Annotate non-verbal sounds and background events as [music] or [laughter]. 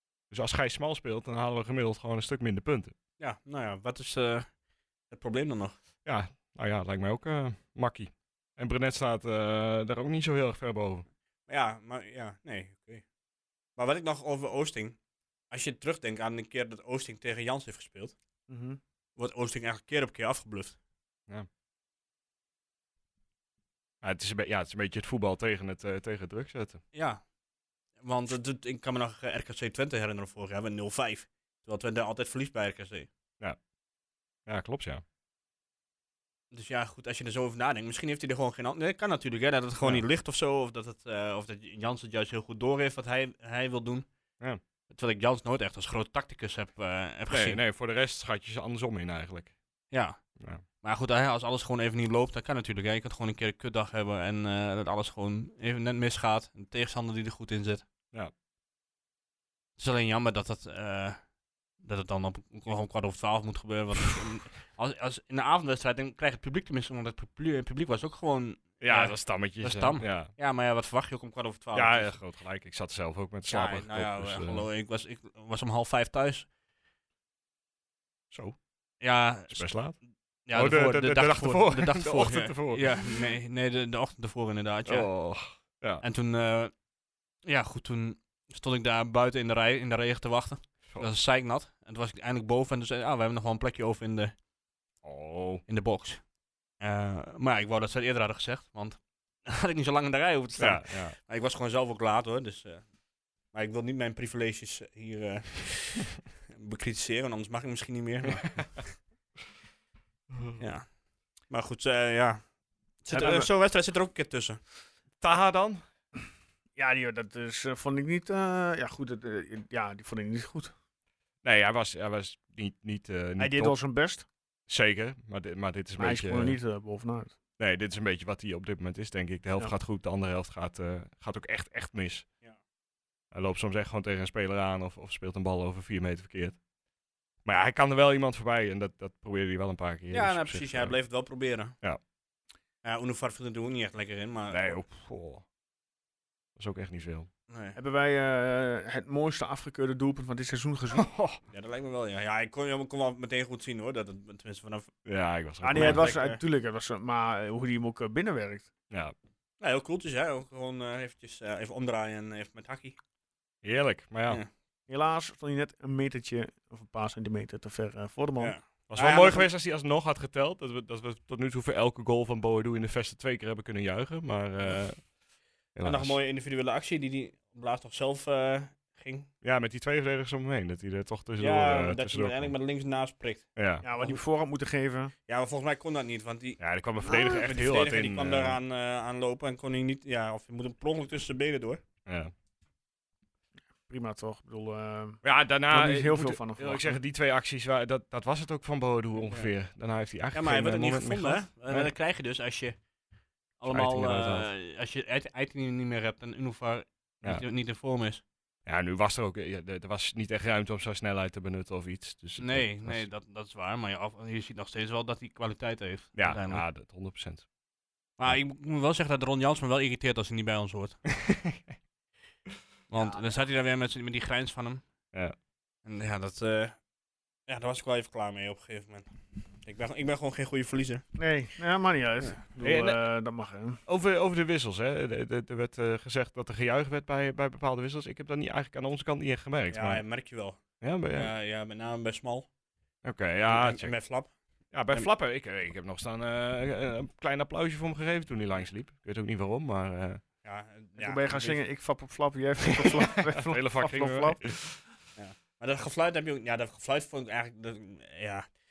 Dus als Gijs Smal speelt, dan halen we gemiddeld gewoon een stuk minder punten. ja, nou ja, wat is eh, het probleem dan nog? Ja, nou ja, lijkt mij ook eh, makkie. En Brenet staat eh, daar ook niet zo heel erg ver boven. Ja, maar ja, nee. oké. Maar wat ik nog over Oosting. Als je terugdenkt aan een keer dat Oosting tegen Jans heeft gespeeld, Mhm. wordt Oosting eigenlijk keer op keer afgebluft. Maar het, is een be- ja, het is een beetje het voetbal tegen het, eh, tegen het druk zetten. Ja. Want het doet- ik kan me nog eh, RKC Twente herinneren vorig jaar met 0-5. Terwijl Twente altijd verliest bij RKC. Ja, klopt ja. Dus ja, goed, als je er zo over nadenkt. Misschien heeft hij er gewoon geen hand. Nee, dat kan natuurlijk, hè. Dat het gewoon Ja. niet ligt of zo. Of dat, het, eh, of dat Jans het juist heel goed doorheeft wat hij, hij wil doen. Ja. Het terwijl ik Jans nooit echt als groot tacticus heb, eh, heb Nee, gezien. nee, voor de rest schat je ze andersom in eigenlijk. Ja. Ja. Maar goed, hè, als alles gewoon even niet loopt, dan kan natuurlijk. Hè. Je kan gewoon een keer een kutdag hebben en eh, dat alles gewoon even net misgaat. Een tegenstander die er goed in zit. Ja. Het is alleen jammer dat dat, eh, dat het dan op gewoon kwart over twaalf moet gebeuren. Want in- als, als in de avondwedstrijd dan krijgt het publiek tenminste, omdat het publiek, het publiek was ook gewoon... Ja, Ja, dat stammetjes. dat is eh, stam. Ja, Ja, maar ja, wat verwacht je ook om kwart over twaalf? ja, Dus- ja, groot gelijk. Ik zat zelf ook met Ja, slapen. Dus, nou ja, eh, hallo, ik, was, ik was om half vijf thuis. Zo, dat Ja, is best laat. ja Oh, de- ervoor- de- de dag ervoor. De dag [laughs] De ervoor. ochtend ja. ervoor. Ja, nee, nee de, de ochtend ervoor inderdaad. Ja. Oh, En toen, eh, ja goed, toen stond ik daar buiten in de rij, in de regen te wachten. Zo. Dat was zeiknat. En toen was ik eindelijk boven en toen zei ah, we hebben nog wel een plekje over in de, oh. in de box. Eh, maar ik wou dat ze het eerder hadden gezegd, want [laughs] dan had ik niet zo lang in de rij hoeven te staan. Ja, ja. Maar ik was gewoon zelf ook laat hoor, dus... eh, maar ik wil niet mijn privileges eh, hier [laughs] eh, bekritiseren, want anders mag ik misschien niet meer. maar- [laughs] ja. Maar goed, eh, ja. Zit er- Hebben we- Zo'n wedstrijd zit er ook een keer tussen. Taha dan? Ja, die, dat is, eh, vond ik niet. eh, ja, goed. dat, eh, ja, die vond ik niet goed. Nee, hij was, hij was niet, niet, eh, niet Hij deed top. al zijn best, Zeker, maar dit, maar dit is een maar hij beetje... sprong er niet eh, bovenuit. Nee, dit is een beetje wat hij op dit moment is, denk ik. De helft Ja. gaat goed, de andere helft gaat, eh, gaat ook echt, echt mis. Ja. Hij loopt soms echt gewoon tegen een speler aan of, of speelt een bal over vier meter verkeerd. Maar ja, hij kan er wel iemand voorbij en dat, dat probeerde hij wel een paar keer. Ja, dus nou, op zich, precies. Ja, hij eh, bleef het wel proberen. Ja. Ja, Unifar viel er toen ook niet echt lekker in, maar... Nee, oh, goh. dat is ook echt niet [laughs] veel. Nee. Hebben wij eh, het mooiste afgekeurde doelpunt van dit seizoen [laughs] gezien? Ja, dat lijkt me wel, ja. Ja, ik kon, ja, ik kon wel meteen goed zien, hoor. Dat het, tenminste, vanaf... Ja, ik was er ah, ook nee, het blij was lekker. natuurlijk. het was, eh, maar eh, hoe die hem ook eh, binnenwerkt. mee. Ja, Nou, heel cooltjes, hè. Ook gewoon eh, eventjes eh, even omdraaien en even met hakkie. heerlijk. Maar ja, Ja. Helaas stond hij net een metertje of een paar centimeter te ver eh, voor de man. Ja. was Ah, wel ja, mooi maar- geweest als hij alsnog had geteld. Dat we, dat we tot nu toe voor elke goal van Boadu in de vesten twee keer hebben kunnen juichen. Maar eh, En nog helaas. een mooie individuele actie die die op laatst nog zelf eh, ging. Ja, met die twee verdedigers om hem heen. Dat hij er toch tussendoor... ja, eh, dat hij tussendoor hem uiteindelijk komt. met links naast prikt. Ja. Ja, wat die voorhand moeten geven. Ja, maar volgens mij kon dat niet, want die... Ah, Ja, daar kwam een verdediger die echt heel hard verdediger in. die kwam eh, daaraan eh, aanlopen en kon hij niet... Ja, of je moet hem per ongeluk tussen de benen door. ja. Prima toch? Ik bedoel, eh, ja, Ik daarna... had niet ik heel moet- veel van hem wil Ik verwacht. zeggen, die twee acties, wa- dat, dat was het ook van Boadu ongeveer. Daarna heeft hij eigenlijk Ja, maar hij geen, werd het eh, niet moment meer gevonden, hè? gehad. En Nee. dan krijg je dus als je Eiting allemaal, eruit eh, als je Eit- Eiting niet meer hebt en Unova Ja. niet, niet in vorm is. Ja, nu was er ook... eh, ja, er er was niet echt ruimte om zijn snelheid te benutten of iets. Dus het- Nee, het was- nee, dat, dat is waar. Maar je, af- je ziet nog steeds wel dat hij kwaliteit heeft. Ja, uiteindelijk. ja, dat 100 [laughs] Maar ik moet wel zeggen dat Ron Jans me wel irriteert als hij niet bij ons hoort. Want Ja. dan staat hij daar weer met, z'n- met die grijns van hem. Ja. En ja, dat, eh, ja, daar was ik wel even klaar mee op een gegeven moment. Ik ben, ik ben gewoon geen goede verliezer. nee, ja, maar niet uit. Ik bedoel, Eh, nee. eh, dat mag. hè. Over, over de wissels, hè. De- de- Er werd eh, gezegd dat er gejuich werd bij, bij bepaalde wissels. Ik heb dat niet, eigenlijk aan onze kant niet echt gemerkt. Ja, maar- ja, merk je wel. ja, bij- Ja. ja, met name bij Smal. Oké, ja, en, check. en bij Flap. Ja, bij En- Flapper. Ik, ik heb nog staan eh, een klein applausje voor hem gegeven toen hij langs liep. Ik weet ook niet waarom, maar... [laughs] eh, Ja, eh, ja, Toen ben je gaan een zingen, ik flap op flap, jij flap op [laughs] flap. wij het hele vak flap ging eh, op weer flap. mee. Maar dat gefluit heb je ook. Ja, dat gefluit vond ik eigenlijk. Dat, ja,